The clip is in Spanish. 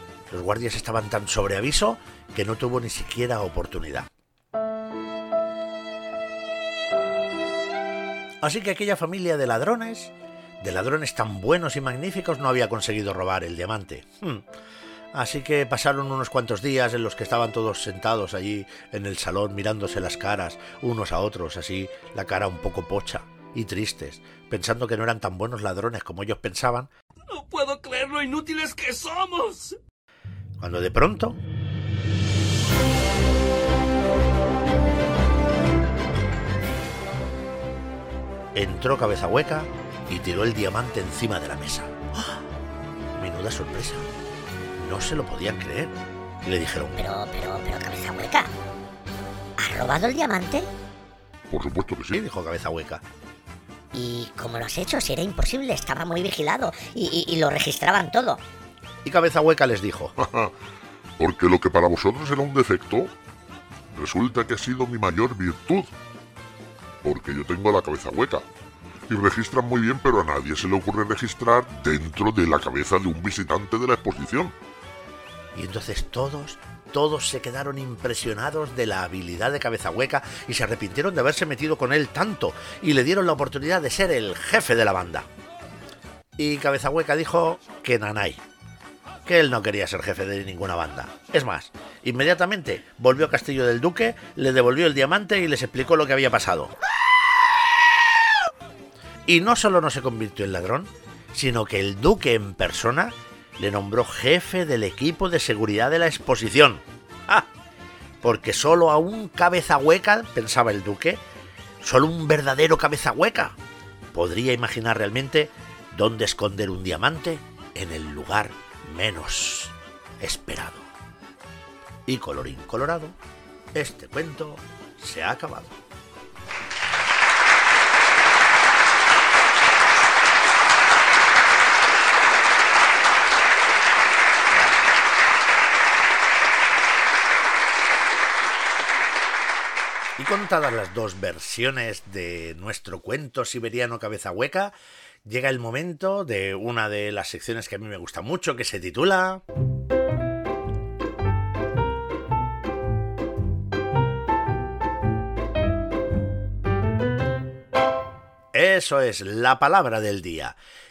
Los guardias estaban tan sobre aviso que no tuvo ni siquiera oportunidad. Así que aquella familia de ladrones, de ladrones tan buenos y magníficos, no había conseguido robar el diamante. Hmm. Así que pasaron unos cuantos días en los que estaban todos sentados allí en el salón mirándose las caras unos a otros, así la cara un poco pocha y tristes, pensando que no eran tan buenos ladrones como ellos pensaban. No puedo creer lo inútiles que somos. Cuando de pronto... Entró cabeza hueca y tiró el diamante encima de la mesa. Menuda sorpresa. No se lo podían creer. Y le dijeron, Pero, pero, pero, cabeza hueca. ¿Has robado el diamante? Por supuesto que sí, sí. dijo cabeza hueca. ¿Y cómo lo has hecho? Si era imposible, estaba muy vigilado y, y- y lo registraban todo. Y cabeza hueca les dijo, Porque lo que para vosotros era un defecto, resulta que ha sido mi mayor virtud. Porque yo tengo la cabeza hueca. Y registran muy bien, pero a nadie se le ocurre registrar dentro de la cabeza de un visitante de la exposición. Y entonces todos, todos se quedaron impresionados de la habilidad de Cabeza Hueca y se arrepintieron de haberse metido con él tanto y le dieron la oportunidad de ser el jefe de la banda. Y Cabeza Hueca dijo que nanay, que él no quería ser jefe de ninguna banda. Es más, inmediatamente volvió a Castillo del Duque, le devolvió el diamante y les explicó lo que había pasado. Y no solo no se convirtió en ladrón, sino que el duque en persona le nombró jefe del equipo de seguridad de la exposición. ¡Ah! Porque solo a un cabeza hueca, pensaba el duque, solo un verdadero cabeza hueca podría imaginar realmente dónde esconder un diamante en el lugar menos esperado. Y colorín colorado, este cuento se ha acabado. Y contadas las dos versiones de nuestro cuento siberiano Cabeza Hueca, llega el momento de una de las secciones que a mí me gusta mucho, que se titula... Eso es, la palabra del día.